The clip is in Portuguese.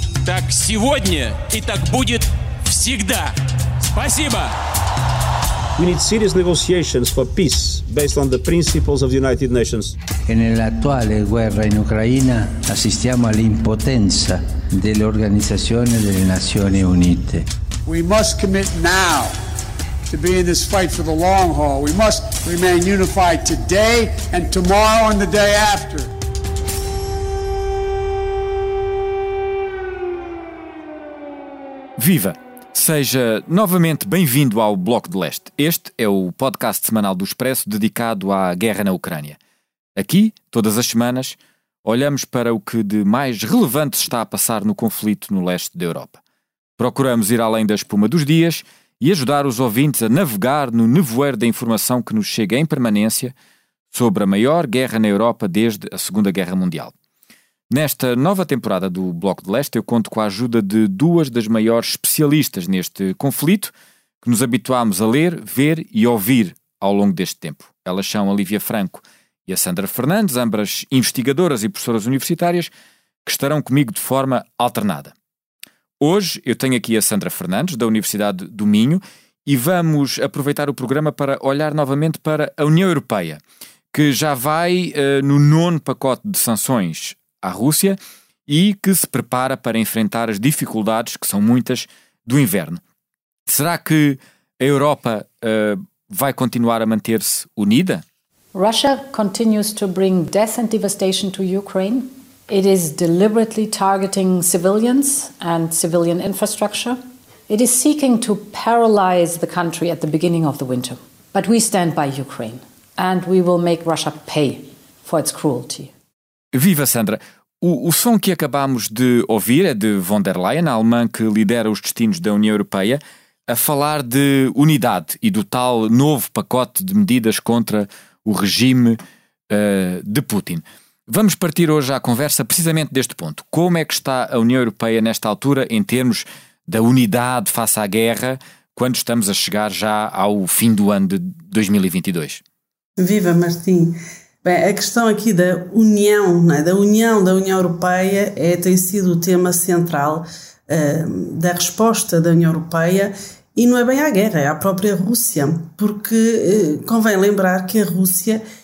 Так сегодня и так будет всегда. Спасибо. We need serious negotiations for peace based on the principles of the United Nations. En la actual guerra in Ucraina assistiamo all'impotenza dell'Organizzazione delle Nazioni Unite. We must commit now to be in this fight for the long haul. We must remain unified today and tomorrow and the day after. Viva! Seja novamente bem-vindo ao Bloco de Leste. Este é o podcast semanal do Expresso dedicado à guerra na Ucrânia. Aqui, todas as semanas, olhamos para o que de mais relevante está a passar no conflito no leste da Europa. Procuramos ir além da espuma dos dias e ajudar os ouvintes a navegar no nevoeiro da informação que nos chega em permanência sobre a maior guerra na Europa desde a Segunda Guerra Mundial. Nesta nova temporada do Bloco de Leste, eu conto com a ajuda de duas das maiores especialistas neste conflito que nos habituámos a ler, ver e ouvir ao longo deste tempo. Elas são a Lívia Franco e a Sandra Fernandes, ambas investigadoras e professoras universitárias, que estarão comigo de forma alternada. Hoje eu tenho aqui a Sandra Fernandes, da Universidade do Minho, e vamos aproveitar o programa para olhar novamente para a União Europeia, que já vai uh, no nono pacote de sanções à Rússia e que se prepara para enfrentar as dificuldades, que são muitas, do inverno. Será que a Europa uh, vai continuar a manter-se unida? Russia continues to bring death and devastation to Ukraine. It is deliberately targeting civilians and civilian infrastructure. It is seeking to paralyze the country at the beginning of the winter. But we stand by Ukraine and we will make Russia pay for its cruelty. Viva Sandra! O, o, som que acabamos de ouvir é de von der Leyen, a alemã que lidera os destinos da União Europeia, a falar de unidade e do tal novo pacote de medidas contra o regime uh, de Putin. Vamos partir hoje à conversa precisamente deste ponto. Como é que está a União Europeia nesta altura em termos da unidade face à guerra, quando estamos a chegar já ao fim do ano de 2022? Viva Martim! Bem, a questão aqui da união, é? da união da União Europeia é, tem sido o tema central uh, da resposta da União Europeia e não é bem à guerra, é à própria Rússia, porque uh, convém lembrar que a Rússia